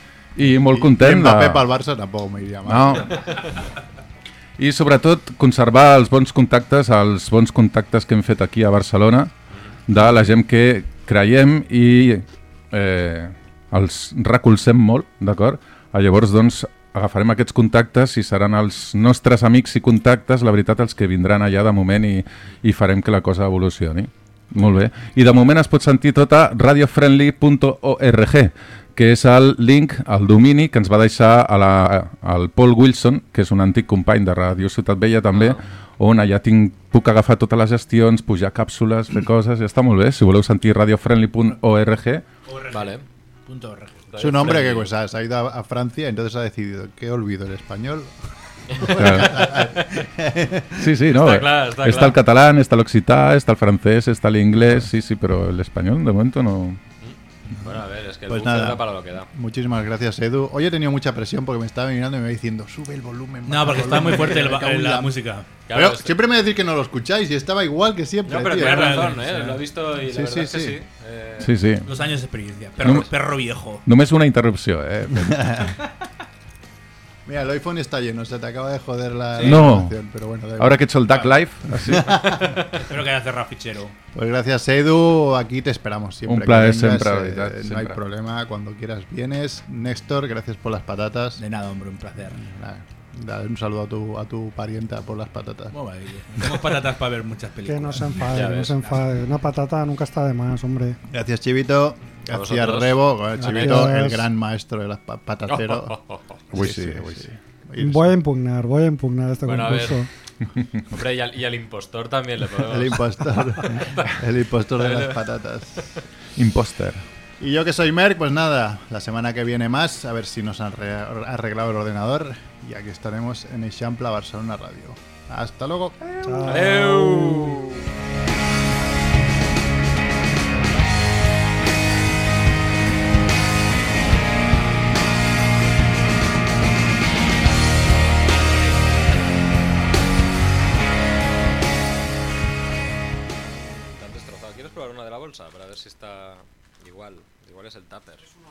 I molt Y content. de- Mbappé para el Barça tampoco me iría mal. No. I sobretot conservar els bons contactes, els bons contactes que hem fet aquí a Barcelona, de la gent que creiem i eh, els recolzem molt, d'acord? Ah, Llavors, doncs, agafarem aquests contactes i seran els nostres amics i contactes, la veritat, els que vindran allà de moment i, i farem que la cosa evolucioni. Molt bé. I de moment es pot sentir tot a radiofriendly.org, que és el link, el domini que ens va deixar a la, al Paul Wilson, que és un antic company de Ràdio Ciutat Vella també, on allà tinc, puc agafar totes les gestions, pujar càpsules, fer coses, i està molt bé. Si voleu sentir radiofriendly.org, Vale. Punto org. Es un hombre que pues, ha, se ha ido a, a Francia y entonces ha decidido que olvido el español. Sí, sí, no. Está clar, está clar. el catalán, está el occità, está el francés, está el inglés, sí, sí, pero el español de momento no... Bueno, a ver, es que el Pues buffer nada. da para lo que da. Muchísimas gracias, Edu. Hoy he tenido mucha presión porque me estaba mirando y me iba diciendo, sube el volumen. baja No, porque el está muy volumen". fuerte el Me ba- cago en la la- música. Claro, Pero es- siempre me decís que no lo escucháis y estaba igual que siempre. No, pero tío. tienes Vale, razón, o ¿eh? sea. Lo he visto y Sí, la sí, verdad es que sí. sí. Eh, Sí, sí. Dos años de experiencia. Perro, No- perro viejo. Només una interrupció, eh? Mira, el iPhone está lleno, se te acaba de joder la Sí. la No. información, pero bueno, da igual. Ahora que he hecho el Duck Live, así. Espero que haya cerrado fichero. Pues gracias, Edu. Aquí te esperamos siempre. Un placer, que vengas, siempre, eh, verdad, no hay siempre. problema, cuando quieras vienes. Néstor, gracias por las patatas. De nada, hombre, un placer. Nada, Dale un saludo a tu, a tu parienta por las patatas. Bueno, vale, Tenemos patatas para ver muchas Que no películas. se enfade, Ya que no ves. se enfade. Una patata nunca está de más, hombre. Gracias, Chivito. A Gracias, vosotros. Rebo. Bueno, Chivito, Gracias. el gran maestro de las pa- patatero. Uy, sí, uy, sí. Y el- Voy a impugnar, voy a impugnar este Bueno, a ver. concurso. Hombre, y al, y al impostor también le El podemos. impostor. el impostor de las patatas. Imposter. Y yo que soy Merck, pues nada, la semana que viene más, a ver si nos han re- arreglado el ordenador. Y aquí estaremos en Eixample Barcelona Radio. Hasta luego. Chao. ¡Adeu! Tan destrozado. ¿Quieres probar una de la bolsa? Para ver si está igual. Igual es el tupper.